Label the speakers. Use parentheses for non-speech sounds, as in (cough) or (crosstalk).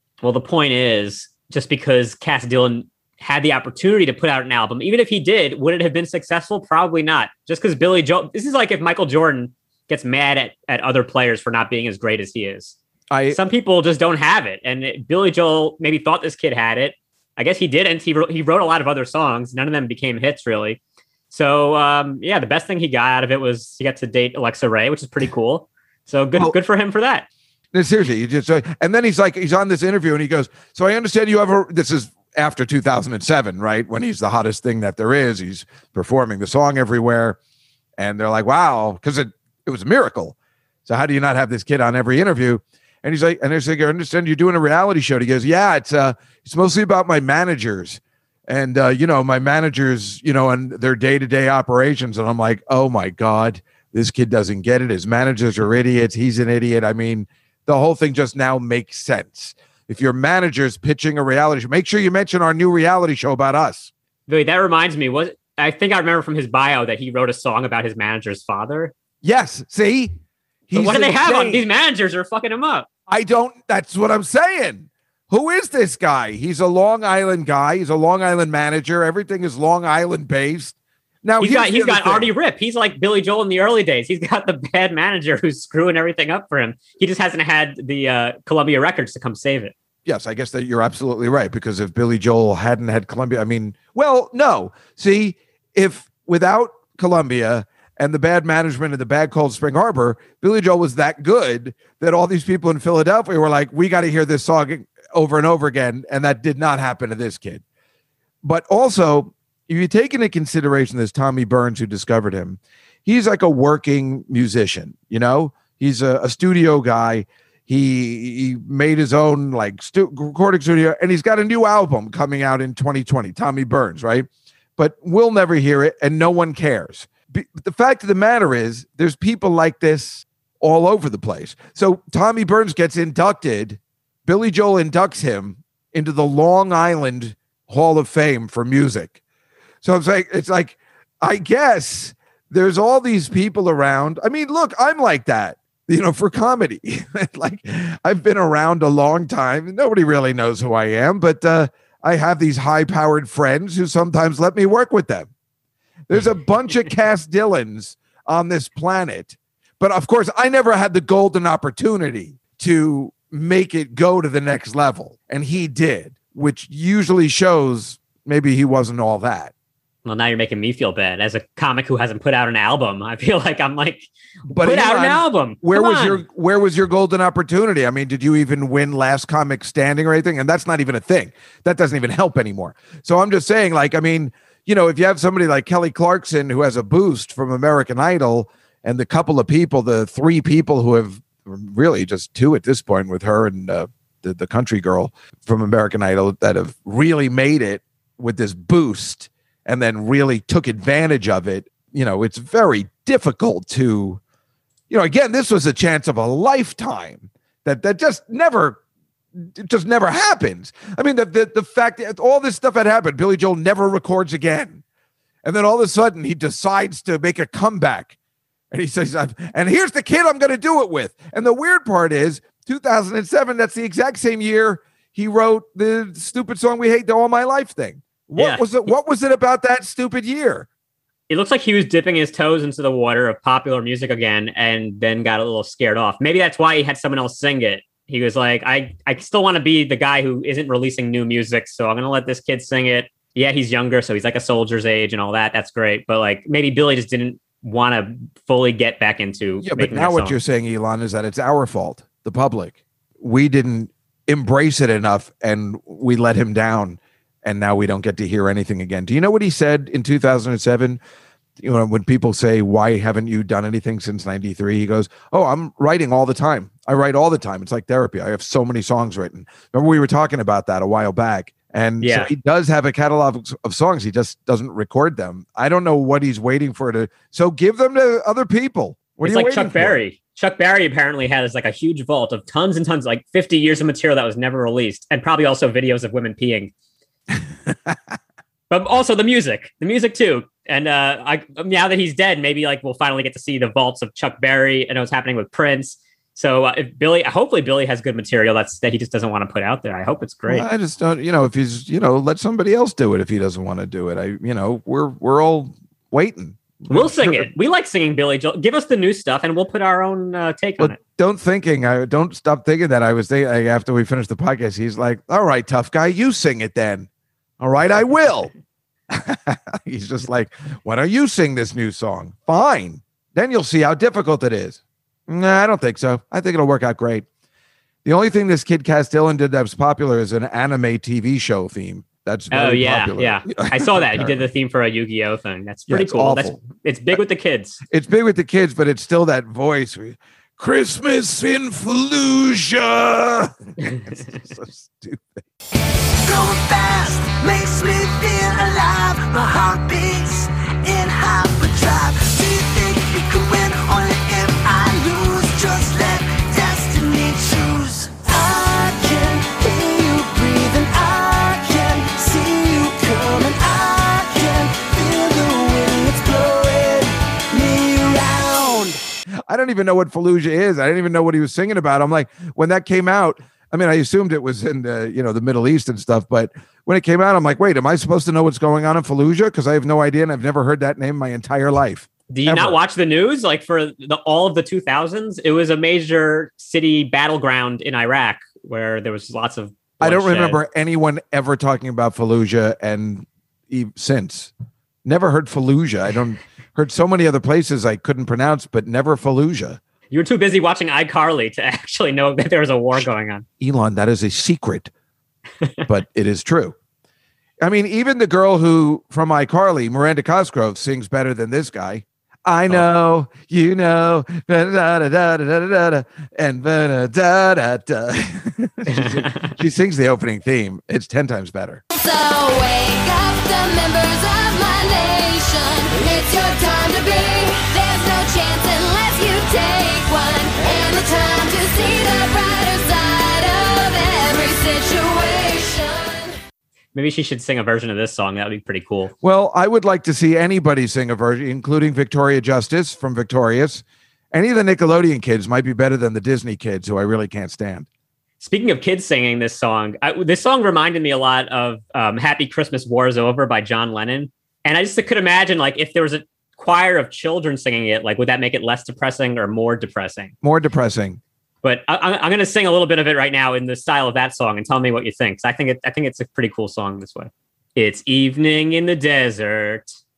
Speaker 1: Well, the point is, just because Cass Dillon had the opportunity to put out an album, even if he did, would it have been successful? Probably not. Just because Billy Joel, this is like if Michael Jordan gets mad at, at other players for not being as great as he is.
Speaker 2: I
Speaker 1: Some people just don't have it. And it- Billy Joel maybe thought this kid had it. I guess he didn't. He wrote, he wrote a lot of other songs. None of them became hits, really. So, um, yeah, the best thing he got out of it was he got to date Alexa Ray, which is pretty cool. So good,
Speaker 2: Well-
Speaker 1: good for him for that.
Speaker 2: No, seriously, you just and then he's like he's on this interview and he goes, "So I understand you have a this is after 2007, right? When he's the hottest thing that there is. He's performing the song everywhere and they're like, "Wow, cuz it it was a miracle." So how do you not have this kid on every interview? And he's like, and I was like, I understand you're doing a reality show. And he goes, yeah, it's uh, it's mostly about my managers and uh, you know my managers, you know, and their day to day operations. And I'm like, oh my god, this kid doesn't get it. His managers are idiots. He's an idiot. I mean, the whole thing just now makes sense. If your manager's pitching a reality show, make sure you mention our new reality show about us.
Speaker 1: Wait, that reminds me. What I think I remember from his bio that he wrote a song about his manager's father.
Speaker 2: Yes. See,
Speaker 1: But what do they have on these managers? Are fucking him up.
Speaker 2: I don't. That's what I'm saying. Who is this guy? He's a Long Island guy. He's a Long Island manager. Everything is Long Island based. Now
Speaker 1: He's got he's got
Speaker 2: thing.
Speaker 1: Artie Ripp. He's like Billy Joel in the early days. He's got the bad manager who's screwing everything up for him. He just hasn't had the uh, Columbia Records to come save it.
Speaker 2: Yes, I guess that you're absolutely right because if Billy Joel hadn't had Columbia, I mean, well, no. See, if without Columbia and the bad management of the bad Cold Spring Harbor, Billy Joel was that good that all these people in Philadelphia were like, we got to hear this song over and over again, and that did not happen to this kid. But also, if you take into consideration this Tommy Byrnes who discovered him, he's like a working musician, you know? He's a, a studio guy. He he made his own like stu- recording studio, and he's got a new album coming out in 2020. Tommy Byrnes, right? But we'll never hear it, and no one cares. Be- the fact of the matter is, there's people like this all over the place. So Tommy Byrnes gets inducted. Billy Joel inducts him into the Long Island Hall of Fame for music. So it's like it's like I guess there's all these people around. I mean, look, I'm like that, you know, for comedy. (laughs) like I've been around a long time. Nobody really knows who I am, but uh, I have these high-powered friends who sometimes let me work with them. There's a (laughs) bunch of Cass Dillons on this planet, but of course, I never had the golden opportunity to make it go to the next level, and he did, which usually shows maybe he wasn't all that.
Speaker 1: Well, now you're making me feel bad as a comic who hasn't put out an album. I feel like I'm like,
Speaker 2: But
Speaker 1: put out an album.
Speaker 2: Where
Speaker 1: Come
Speaker 2: was
Speaker 1: on.
Speaker 2: your where was your golden opportunity? I mean, did you even win last comic standing or anything? And that's not even a thing. That doesn't even help anymore. So I'm just saying, like, I mean, you know, if you have somebody like Kelly Clarkson who has a boost from American Idol, and the couple of people, the three people who have really just two at this point with her and uh, the the country girl from American Idol that have really made it with this boost and then really took advantage of it. You know, it's very difficult to you know, again, this was a chance of a lifetime that that just never, it just never happens. I mean, the the, the fact that all this stuff had happened, Billy Joel never records again, and then all of a sudden he decides to make a comeback, and he says, "And here's the kid I'm going to do it with." And the weird part is, 2007. That's the exact same year he wrote the stupid song "We Hate the All My Life" thing. What
Speaker 1: Yeah.
Speaker 2: was it? What was it about that stupid year?
Speaker 1: It looks like he was dipping his toes into the water of popular music again and then got a little scared off. Maybe that's why he had someone else sing it. He was like, I, I still want to be the guy who isn't releasing new music, so I'm going to let this kid sing it. Yeah, he's younger, so he's like a soldier's age and all that. That's great. But like maybe Billy just didn't want to fully get back into
Speaker 2: Yeah, but now what you're saying, Alon, is that it's our fault, the public. We didn't embrace it enough and we let him down. And now we don't get to hear anything again. Do you know what he said in 2007? You know, when people say, Why haven't you done anything since 93? He goes, Oh, I'm writing all the time. I write all the time. It's like therapy. I have so many songs written. Remember, we were talking about that a while back. And
Speaker 1: Yeah.
Speaker 2: so he does have a catalog of- songs. He just doesn't record them. I don't know what he's waiting for to. So give them to other people. What
Speaker 1: it's
Speaker 2: are you
Speaker 1: like Chuck
Speaker 2: for?
Speaker 1: Berry. Chuck Berry apparently has like a huge vault of tons and tons, like 50 years of material that was never released, and probably also videos of women peeing. (laughs) but also the music, the music too. And uh, I now that he's dead, maybe like we'll finally get to see the vaults of Chuck Berry and what's happening with Prince. So uh, if Billy, hopefully Billy has good material that's that he just doesn't want to put out there. I hope it's great.
Speaker 2: Well, I just don't, you know, if he's, you know, let somebody else do it if he doesn't want to do it. I, you know, we're we're all waiting.
Speaker 1: we'll sing it. We like singing Billy Joel. Give us the new stuff, and we'll put our own uh, take on
Speaker 2: But
Speaker 1: it.
Speaker 2: don't thinking. I don't stop thinking that. I was thinking after we finished the podcast. He's like, "All right, tough guy, you sing it then." All right, I will. (laughs) (laughs) he's just like, "Why don't you sing this new song?" Fine. Then you'll see how difficult it is. Nah, I don't think so. I think it'll work out great. The only thing this kid Cass Dillon did that was popular is an anime TV show theme. That's
Speaker 1: Oh yeah,
Speaker 2: popular.
Speaker 1: yeah. I saw that he did the (laughs) theme for a Yu-Gi-Oh thing. That's
Speaker 2: Yeah,
Speaker 1: pretty
Speaker 2: it's
Speaker 1: cool. That's it's big with the kids.
Speaker 2: it's big with the kids, but it's still that voice. We- Christmas in Fallujah. it's so stupid.
Speaker 3: Going fast makes me feel alive. My heart beats in hyperdrive. Do you think you can win? I
Speaker 2: don't even know what Fallujah is. I didn't even know what he was singing about. I'm like, when that came out, I mean, I assumed it was in the, you know, the Middle East and stuff, but when it came out, I'm like, wait, am I supposed to know what's going on in Fallujah? Because I have no idea and I've never heard that name my entire life.
Speaker 1: Do you
Speaker 2: Ever.
Speaker 1: not watch the news? Like for the, all of the 2000s, it was a major city battleground in Iraq where there was lots of.
Speaker 2: I don't remember anyone ever talking about Fallujah and e- since. Never heard Fallujah. I don't heard so many other places I couldn't pronounce, but never Fallujah.
Speaker 1: You were too busy watching iCarly to actually know that there was a war going on.
Speaker 2: Alon, that is a secret, (laughs) but it is true. I mean, even the girl who from iCarly, Miranda Cosgrove, sings better than this guy. I oh. know, you know, da da da da da da da, da, and da da da da. She (laughs) she sings the opening theme. It's ten times better.
Speaker 4: So wake up the members
Speaker 1: Maybe she should sing a version of this song. That would be pretty cool.
Speaker 2: Well, I would like to see anybody sing a version, including Victoria Justice from Victorious. Any of the Nickelodeon kids might be better than the Disney kids, who I really can't stand.
Speaker 1: Speaking of kids singing this song, I, this song reminded me a lot of um, "Happy Christmas, War Is Over" by John Lennon, and I just could imagine like if there was a choir of children singing it, like would that make it less depressing or more depressing?
Speaker 2: More depressing.
Speaker 1: But I, I'm, I'm going to sing a little bit of it right now in the style of that song, and tell me what you think. I think it, I think it's a pretty cool song this way. It's evening in the desert.